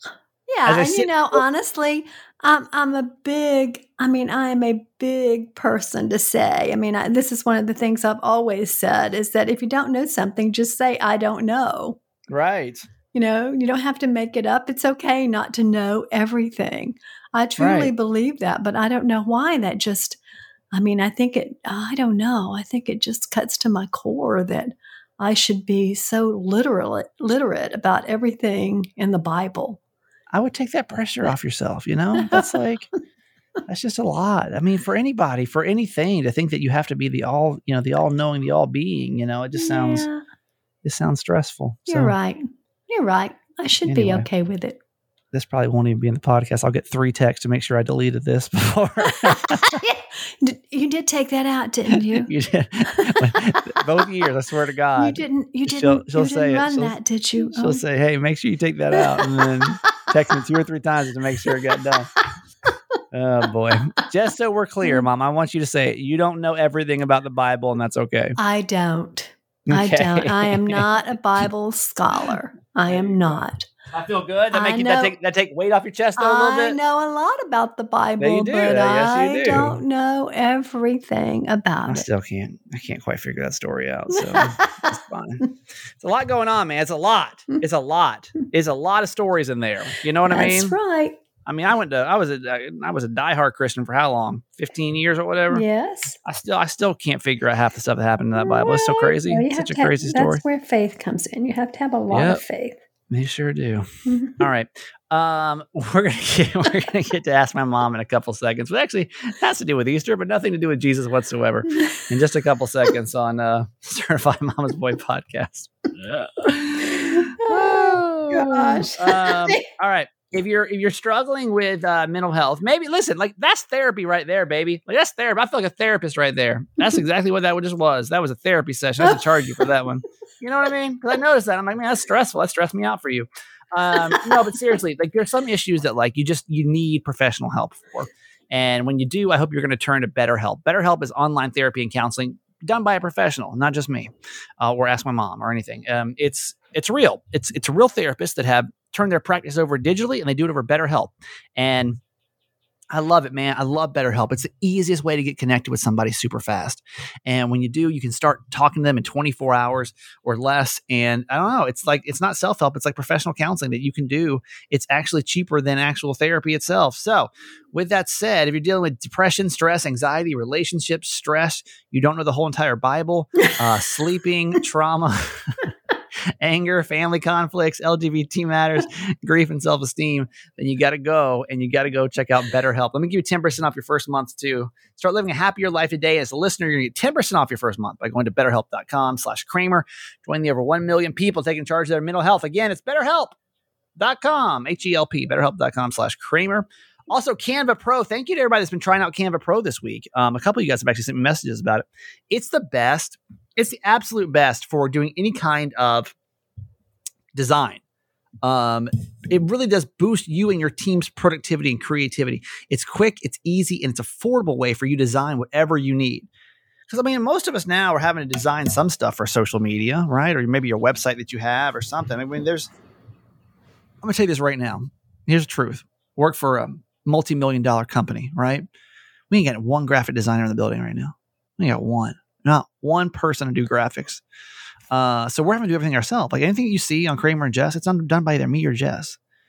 Yeah, and you know, honestly, I'm I'm a big. I mean, I am a big person to say. I mean, I, this is one of the things I've always said is that if you don't know something, just say I don't know. right. You know, you don't have to make it up. It's okay not to know everything. I truly Right. believe that, but I don't know why that just. I mean, I think it. I don't know. I think it just cuts to my core that I should be so literate literate about everything in the Bible. I would take that pressure off yourself. You know, that's like that's just a lot. I mean, for anybody, for anything, to think that you have to be the all, you know, the all knowing, the all being. You know, it just sounds Yeah. it sounds stressful. You're So right. You're right. I should be okay with it. This probably won't even be in the podcast. I'll get three texts to make sure I deleted this before. You did take that out, didn't you? you did. Both years, I swear to God. you didn't. You didn't. she'll you say didn't it. run She'll- that, did you? She'll Oh. say, "Hey, make sure you take that out," and then text me two or three times to make sure it got done. Oh boy! Just so we're clear, mm. Mom, I want you to say you don't know everything about the Bible, and that's okay. I don't. I don't. I am not a Bible scholar. I am not. I feel good. That I make you that take that take weight off your chest though, a little I bit. know a lot about the Bible, do. but Yes, I do. don't know everything I about it. I still can't. I can't quite figure that story out. So it's fine. It's a lot going on, man. It's a lot. It's a lot. It's a lot of stories in there. You know what I mean? That's right. I mean, I went to. I was a. I was a diehard Christian for how long? Fifteen years or whatever. Yes. I still. I still can't figure out half the stuff that happened in that Bible. It's so crazy. well, It's such a have- crazy story. That's where faith comes in. You have to have a lot Yep. of faith. They sure do. All right. Um, we're gonna get we're gonna get to ask my mom in a couple seconds. But actually has to do with Easter, but nothing to do with Jesus whatsoever. In just a couple seconds on uh Certified Mama's Boy podcast. Oh, gosh. Um, all right. If you're if you're struggling with uh, mental health, maybe listen. Like that's therapy right there, baby. Like that's therapy. I feel like a therapist right there. That's exactly what that just was. That was a therapy session. I to charge you for that one. You know what I mean? Because I noticed that. I'm like, man, that's stressful. That stressed me out for you. Um, no, but seriously, like there's some issues that like you just you need professional help for. And when you do, I hope you're going to turn to BetterHelp. BetterHelp is online therapy and counseling done by a professional, not just me, uh, or ask my mom or anything. Um, it's it's real. It's it's real therapists that have turned their practice over digitally and they do it over BetterHelp. And I love it, man. I love BetterHelp. It's the easiest way to get connected with somebody super fast. And when you do, you can start talking to them in 24 hours or less. And I don't know, it's like it's not self-help, it's like professional counseling that you can do. It's actually cheaper than actual therapy itself. So, with that said, if you're dealing with depression, stress, anxiety, relationships, stress, you don't know the whole entire Bible, uh, sleeping, trauma, anger, family conflicts, LGBT matters, grief, and self esteem, then you got to go and you got to go check out BetterHelp. Let me give you 10% off your first month too. Start living a happier life today. As a listener, you're going to get 10% off your first month by going to betterhelp.com slash Kramer. Join the over 1 million people taking charge of their mental health. Again, it's betterhelp.com, H E L P, betterhelp.com slash Kramer. Also, Canva Pro. Thank you to everybody that's been trying out Canva Pro this week. Um, a couple of you guys have actually sent me messages about it. It's the best. It's the absolute best for doing any kind of design. Um, it really does boost you and your team's productivity and creativity. It's quick, it's easy, and it's affordable way for you to design whatever you need. Because I mean, most of us now are having to design some stuff for social media, right? Or maybe your website that you have or something. I mean, there's. I'm gonna tell you this right now. Here's the truth. Work for a multi-million dollar company, right? We ain't got one graphic designer in the building right now. We got one, not one person to do graphics. Uh, so we're having to do everything ourselves. Like anything you see on Kramer and Jess, it's done by either me or Jess.